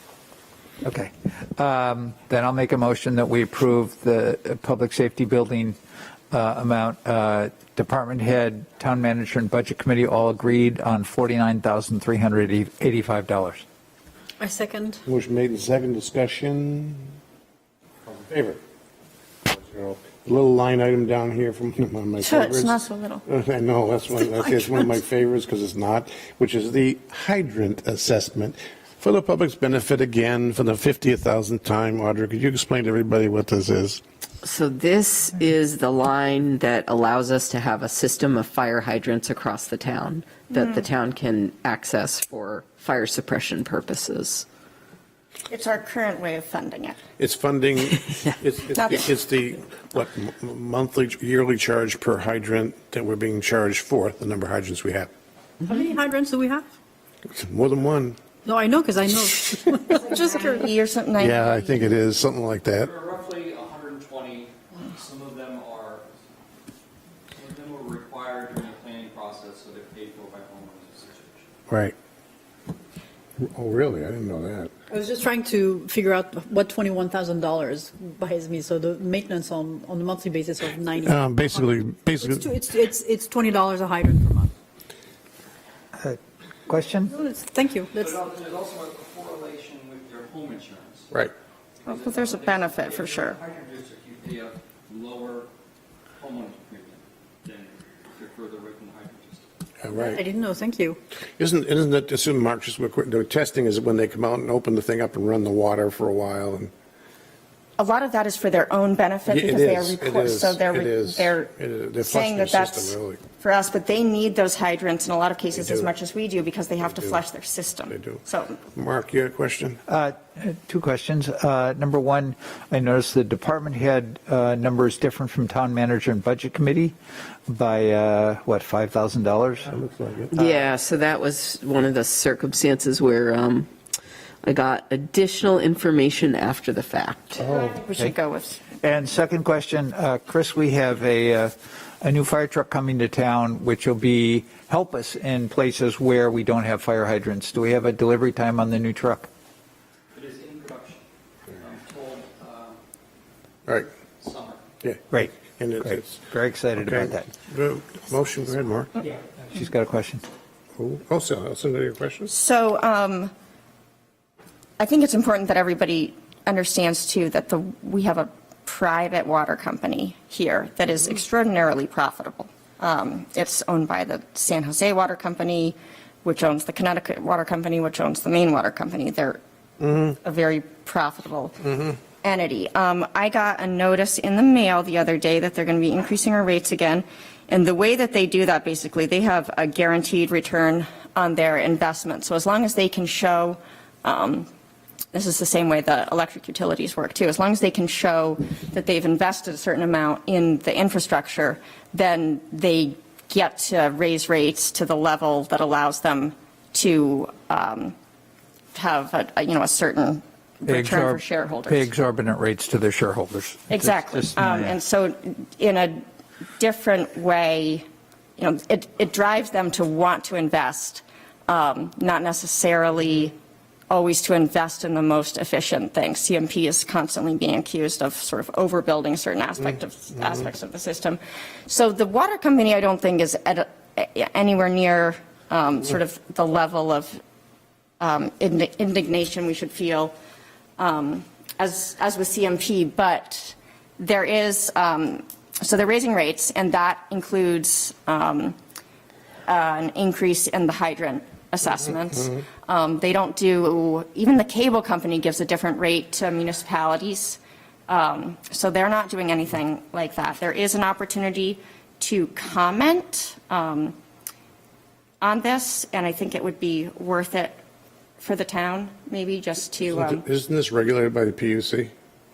Okay. Um, Then I'll make a motion that we approve the uh, public safety building uh, amount. Uh, Department head, town manager, and budget committee all agreed on $49,385. I second. Motion made in second discussion. All in favor? Zero. Little line item down here from one of my Sure, it's favorites. not so little. I know, that's one, that's it's one of my favorites because it's not, which is the hydrant assessment. For the public's benefit again, for the 50,000th time, Audrey, could you explain to everybody what this is? So this is the line that allows us to have a system of fire hydrants across the town that the town can access for fire suppression purposes. It's our current way of funding it. It's funding, it's, it's it's the, what, m- m- monthly, yearly charge per hydrant that we're being charged for, the number of hydrants we have. How many hydrants do we have? It's More than one. No, I know, because I know. Just curious. Thirty or something like. Yeah, I think it is, something like that. There are roughly 120. Some of them are, some of them were required during the planning process, so they're paid for by homeowners association. Right. Oh, really? I didn't know that. I was just trying to figure out what $21,000 buys me, so the maintenance on, on a monthly basis of 90. Um, basically, It's two- basically, It's, it's, it's $20 a hydrant per month. Question? No, it's- Thank you. But That's, al- there's also a correlation with your home insurance. right. Well, there's a benefit for sure. If you're in a Hydrant district, you pay a lower homeowner's premium than if you're further away from the hydrant district. Yeah, I Right. didn't know, thank you. Isn't, isn't that, assume Mark just, the testing is when they come out and open the thing up and run the water for a while and. A lot of that is for their own benefit Yeah, it because they are is, it report, is, so they're, it is, they're it is. They're flushing saying that the that's system, really. for us, but they need those hydrants in a lot of cases They as do. much as we do because they have They to do. flush their system. They do. So Mark, you had a question? Uh, Two questions. Uh, Number one, I noticed the department head uh, number is different from town manager and budget committee by, uh, what, $5,000? looks like it. Yeah, so that was one of the circumstances where um, I got additional information after the fact. I think we should go with, And second question, uh, Chris, we have a, uh, a new fire truck coming to town, which will be, help us in places where we don't have fire hydrants. Do we have a delivery time on the new truck? It is in production, um, told uh, Right, summer. yeah. Great. And it- Great. it's. Very excited about okay. that. Go- Motion, go ahead, Mark. She's got a question. Oh, Also, that's another question? so um, I think it's important that everybody understands too that the, we have a private water company here that is extraordinarily profitable. Um, It's owned by the San Jose Water Company, which owns the Connecticut Water Company, which owns the Maine Water Company. They're a very profitable entity. Um, I got a notice in the mail the other day that they're going to be increasing our rates again. And the way that they do that, basically, they have a guaranteed return on their investment. So as long as they can show, um, this is the same way the electric utilities work too, as long as they can show that they've invested a certain amount in the infrastructure, then they get to raise rates to the level that allows them to um, have, a- a, you know, a certain return for Exorb- Pay shareholders. exorbitant rates to their shareholders. Exactly. Just- just my- Um, And so in a different way, you know, it, it drives them to want to invest, um, not necessarily always to invest in the most efficient thing. CMP is constantly being accused of sort of overbuilding certain aspect of, aspects of the system. So the water company, I don't think, is at, a- a- anywhere near um, sort of the level of um, indi- indignation we should feel um, as, as with CMP, but there is, um, so they're raising rates, and that includes um, an increase in the hydrant assessments. Um, They don't do, even the cable company gives a different rate to municipalities, Um, so they're not doing anything like that. There is an opportunity to comment um, on this, and I think it would be worth it for the town, maybe, just to. um, Isn't this regulated by the PUC?